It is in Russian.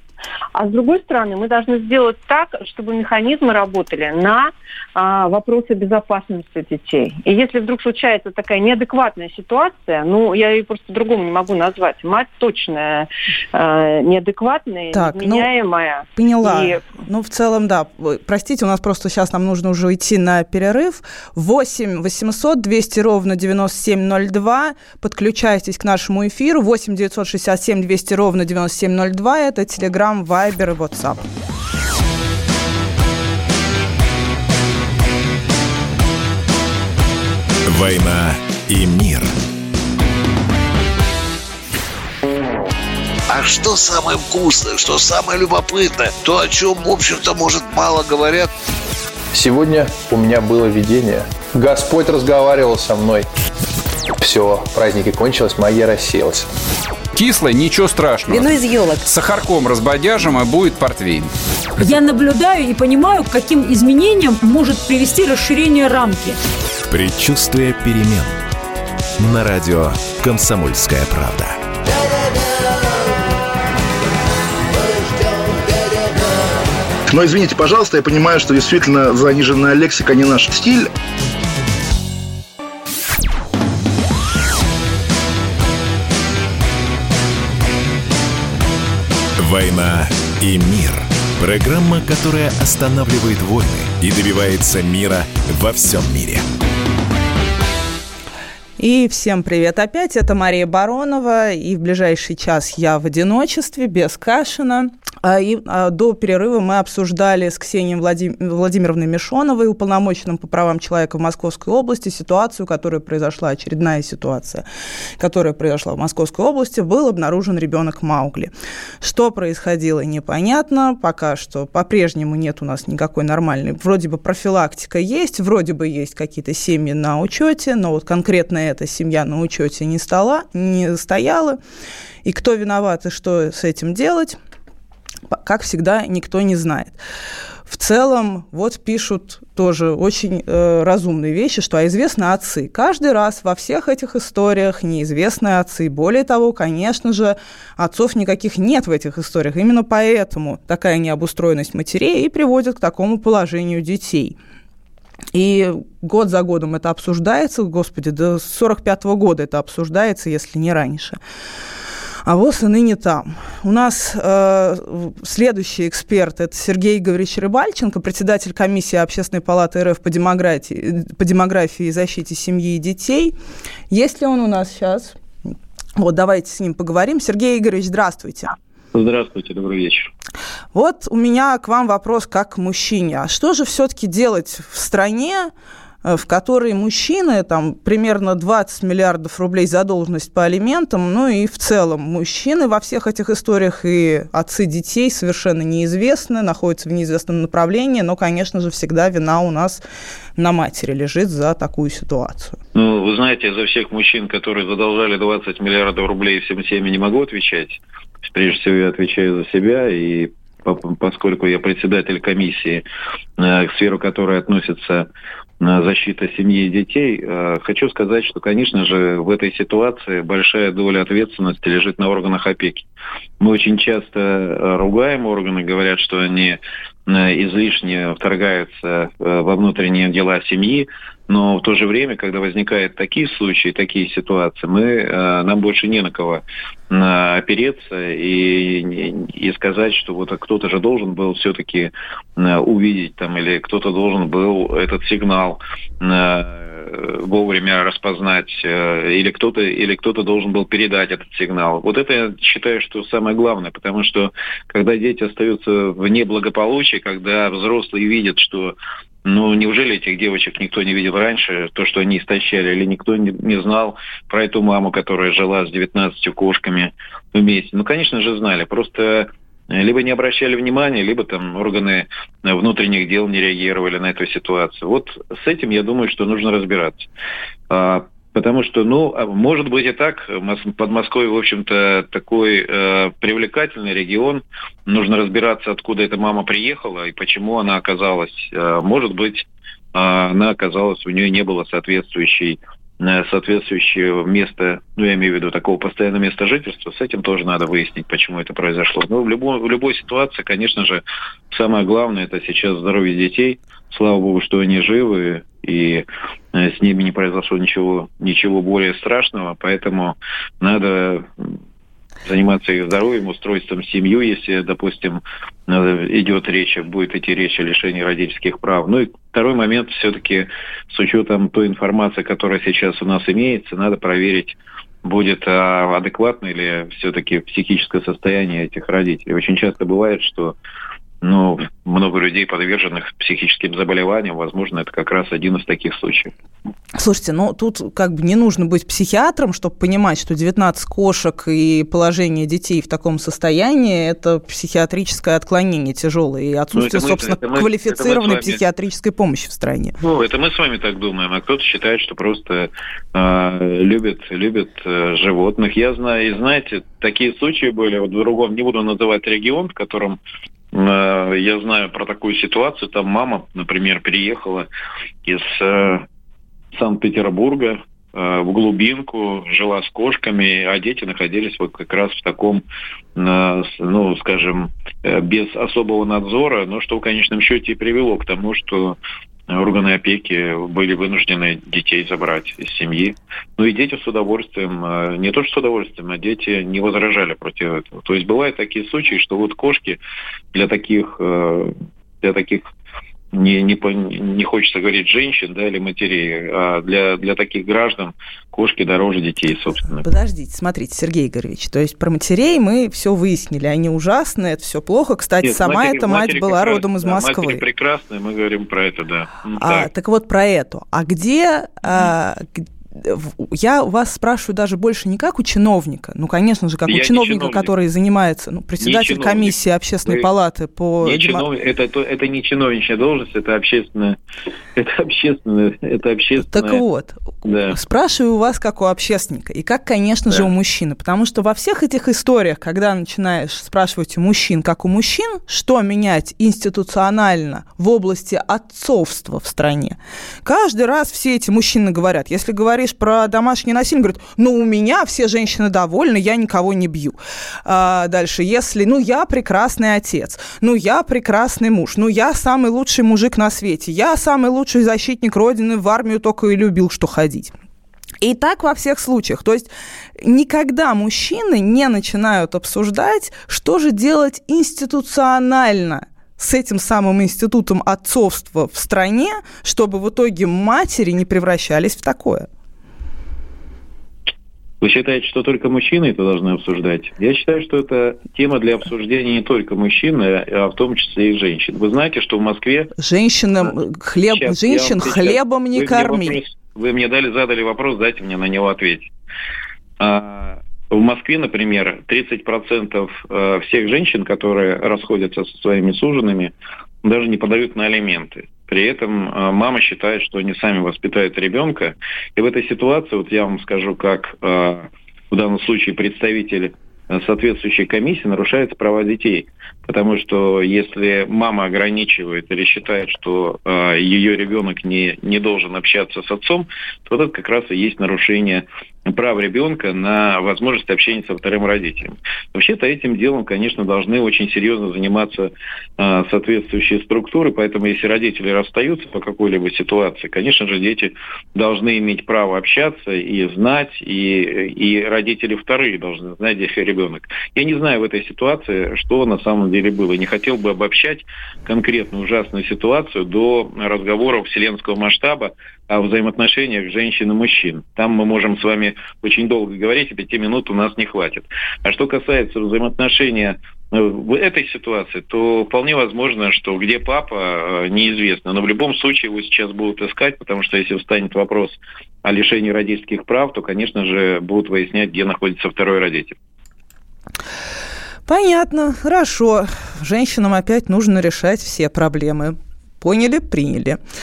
а с другой стороны, мы должны сделать так, чтобы механизмы работали на а, вопросы безопасности детей. И если вдруг случается такая неадекватная ситуация, ну, я ее просто по-другому не могу назвать. Мать точно а, неадекватная, так, невменяемая. Ну, поняла. И... Ну, в целом, да. Простите, у нас просто сейчас нам нужно уже идти на перерыв. 8 800 200 ровно 9702. Подключайтесь к нашему эфиру. 8 967 200 ровно 9702. Это телеграм Telegram, Viber и WhatsApp. «Война и мир». А что самое вкусное, что самое любопытное, то, о чем, в общем-то, может, мало говорят? Сегодня у меня было видение. Господь разговаривал со мной. Все, праздники кончились, магия рассеялась. Кислое, ничего страшного. Вино из елок. С сахарком разбодяжим, и будет портвейн. Я наблюдаю и понимаю, к каким изменениям может привести расширение рамки. Предчувствие перемен. На радио «Комсомольская правда». Но извините, пожалуйста, я понимаю, что действительно заниженная лексика не наш стиль. «Война и мир». Программа, которая останавливает войны и добивается мира во всем мире. И всем привет опять, это Мария Баронова, и в ближайший час я в одиночестве, без Кашина. А, и а, до перерыва мы обсуждали с Ксенией Владим... Владимировной Мишоновой, уполномоченным по правам человека в Московской области, ситуацию, которая произошла, очередная ситуация, которая произошла в Московской области, был обнаружен ребенок Маугли. Что происходило, непонятно. Пока что по-прежнему нет у нас никакой нормальной. Вроде бы профилактика есть, вроде бы есть какие-то семьи на учете, но вот конкретно эта семья на учете не, стала, не стояла. И кто виноват и что с этим делать, как всегда, никто не знает. В целом, вот пишут тоже очень э, разумные вещи, что а известны отцы. Каждый раз во всех этих историях неизвестные отцы. Более того, конечно же, отцов никаких нет в этих историях. Именно поэтому такая необустроенность матерей и приводит к такому положению детей. И год за годом это обсуждается, господи, до 45 -го года это обсуждается, если не раньше а ВОЗ и ныне там. У нас э, следующий эксперт – это Сергей Игоревич Рыбальченко, председатель комиссии Общественной палаты РФ по демографии, по демографии и защите семьи и детей. Есть ли он у нас сейчас? Вот, давайте с ним поговорим. Сергей Игоревич, здравствуйте. Здравствуйте, добрый вечер. Вот у меня к вам вопрос как к мужчине. А что же все-таки делать в стране, в которой мужчины, там, примерно 20 миллиардов рублей задолженность по алиментам, ну и в целом мужчины во всех этих историях и отцы детей совершенно неизвестны, находятся в неизвестном направлении, но, конечно же, всегда вина у нас на матери лежит за такую ситуацию. Ну, вы знаете, за всех мужчин, которые задолжали 20 миллиардов рублей всем семьи, не могу отвечать. Прежде всего, я отвечаю за себя, и поскольку я председатель комиссии, э, к сферу которой относится защита семьи и детей, э, хочу сказать, что, конечно же, в этой ситуации большая доля ответственности лежит на органах опеки. Мы очень часто э, ругаем органы, говорят, что они излишне вторгаются во внутренние дела семьи, но в то же время, когда возникают такие случаи, такие ситуации, мы, нам больше не на кого опереться и, и сказать, что вот кто-то же должен был все-таки увидеть там, или кто-то должен был этот сигнал вовремя распознать, или кто-то или кто-то должен был передать этот сигнал. Вот это я считаю, что самое главное, потому что когда дети остаются в неблагополучии, когда взрослые видят, что ну, неужели этих девочек никто не видел раньше, то, что они истощали, или никто не, не знал про эту маму, которая жила с 19 кошками вместе? Ну, конечно же, знали. Просто либо не обращали внимания, либо там органы внутренних дел не реагировали на эту ситуацию. Вот с этим, я думаю, что нужно разбираться. Потому что, ну, а может быть и так, Подмосковье, в общем-то, такой э, привлекательный регион. Нужно разбираться, откуда эта мама приехала и почему она оказалась. Э, может быть, э, она оказалась, у нее не было соответствующей э, соответствующего места, ну, я имею в виду такого постоянного места жительства, с этим тоже надо выяснить, почему это произошло. Но в любой, в любой ситуации, конечно же, самое главное это сейчас здоровье детей. Слава богу, что они живы, и э, с ними не произошло ничего, ничего более страшного, поэтому надо заниматься их здоровьем, устройством семью, если, допустим, э, идет речь, будет идти речь о лишении родительских прав. Ну и второй момент, все-таки с учетом той информации, которая сейчас у нас имеется, надо проверить, будет а, адекватно или все-таки психическое состояние этих родителей. Очень часто бывает, что ну, много людей, подверженных психическим заболеваниям, возможно, это как раз один из таких случаев. Слушайте, ну тут как бы не нужно быть психиатром, чтобы понимать, что 19 кошек и положение детей в таком состоянии – это психиатрическое отклонение тяжелое и отсутствие, ну, мы, собственно, это мы, квалифицированной это вами, психиатрической помощи в стране. Ну, это мы с вами так думаем, а кто-то считает, что просто э, любит, любит э, животных. Я знаю, и знаете, такие случаи были, вот в другом, не буду называть регион, в котором я знаю про такую ситуацию. Там мама, например, переехала из э, Санкт-Петербурга э, в глубинку, жила с кошками, а дети находились вот как раз в таком, ну, скажем, без особого надзора, но что в конечном счете и привело к тому, что органы опеки были вынуждены детей забрать из семьи. Ну и дети с удовольствием, э, не то что с удовольствием, а дети не возражали против этого. То есть бывают такие случаи, что вот кошки для таких, э, для таких не, не, не хочется говорить женщин да, или матерей, а для, для таких граждан кошки дороже детей, собственно. Подождите, смотрите, Сергей Игоревич, то есть про матерей мы все выяснили, они ужасные, это все плохо. Кстати, Нет, сама матери, эта мать была родом из да, Москвы. Матери прекрасные, мы говорим про это, да. А, так. так вот про эту. А где, а, я вас спрашиваю даже больше не как у чиновника, ну, конечно же, как я у чиновника, чиновник. который занимается, ну, председатель комиссии общественной Вы... палаты по... Не чинов... это, это, это не чиновничья должность, это общественная, это общественная, это общественная... Так вот, да. спрашиваю у вас как у общественника, и как, конечно да. же, у мужчины, потому что во всех этих историях, когда начинаешь спрашивать у мужчин, как у мужчин, что менять институционально в области отцовства в стране, каждый раз все эти мужчины говорят, если говоришь про домашнее насилие, говорит, ну, у меня все женщины довольны, я никого не бью. А дальше, если, ну, я прекрасный отец, ну, я прекрасный муж, ну, я самый лучший мужик на свете, я самый лучший защитник Родины, в армию только и любил, что ходить. И так во всех случаях. То есть никогда мужчины не начинают обсуждать, что же делать институционально с этим самым институтом отцовства в стране, чтобы в итоге матери не превращались в такое. Вы считаете, что только мужчины это должны обсуждать? Я считаю, что это тема для обсуждения не только мужчин, а в том числе и женщин. Вы знаете, что в Москве... Женщинам хлеб, сейчас, женщин сейчас, хлебом не корми. Вопрос, вы мне дали, задали вопрос, дайте мне на него ответить. А, в Москве, например, 30% э, всех женщин, которые расходятся со своими суженными, даже не подают на алименты. При этом э, мама считает, что они сами воспитают ребенка. И в этой ситуации, вот я вам скажу, как э, в данном случае представитель соответствующей комиссии нарушаются права детей. Потому что если мама ограничивает или считает, что э, ее ребенок не, не должен общаться с отцом, то это как раз и есть нарушение прав ребенка на возможность общения со вторым родителем. Вообще-то этим делом, конечно, должны очень серьезно заниматься э, соответствующие структуры, поэтому если родители расстаются по какой-либо ситуации, конечно же, дети должны иметь право общаться и знать, и, и родители вторые должны знать, где ребенок. Я не знаю в этой ситуации, что на самом деле было. Не хотел бы обобщать конкретную ужасную ситуацию до разговоров вселенского масштаба о взаимоотношениях женщин и мужчин. Там мы можем с вами очень долго говорить, и пяти минут у нас не хватит. А что касается взаимоотношения э, в этой ситуации, то вполне возможно, что где папа, э, неизвестно. Но в любом случае его сейчас будут искать, потому что если встанет вопрос о лишении родительских прав, то, конечно же, будут выяснять, где находится второй родитель. Понятно, хорошо. Женщинам опять нужно решать все проблемы. Поняли, приняли.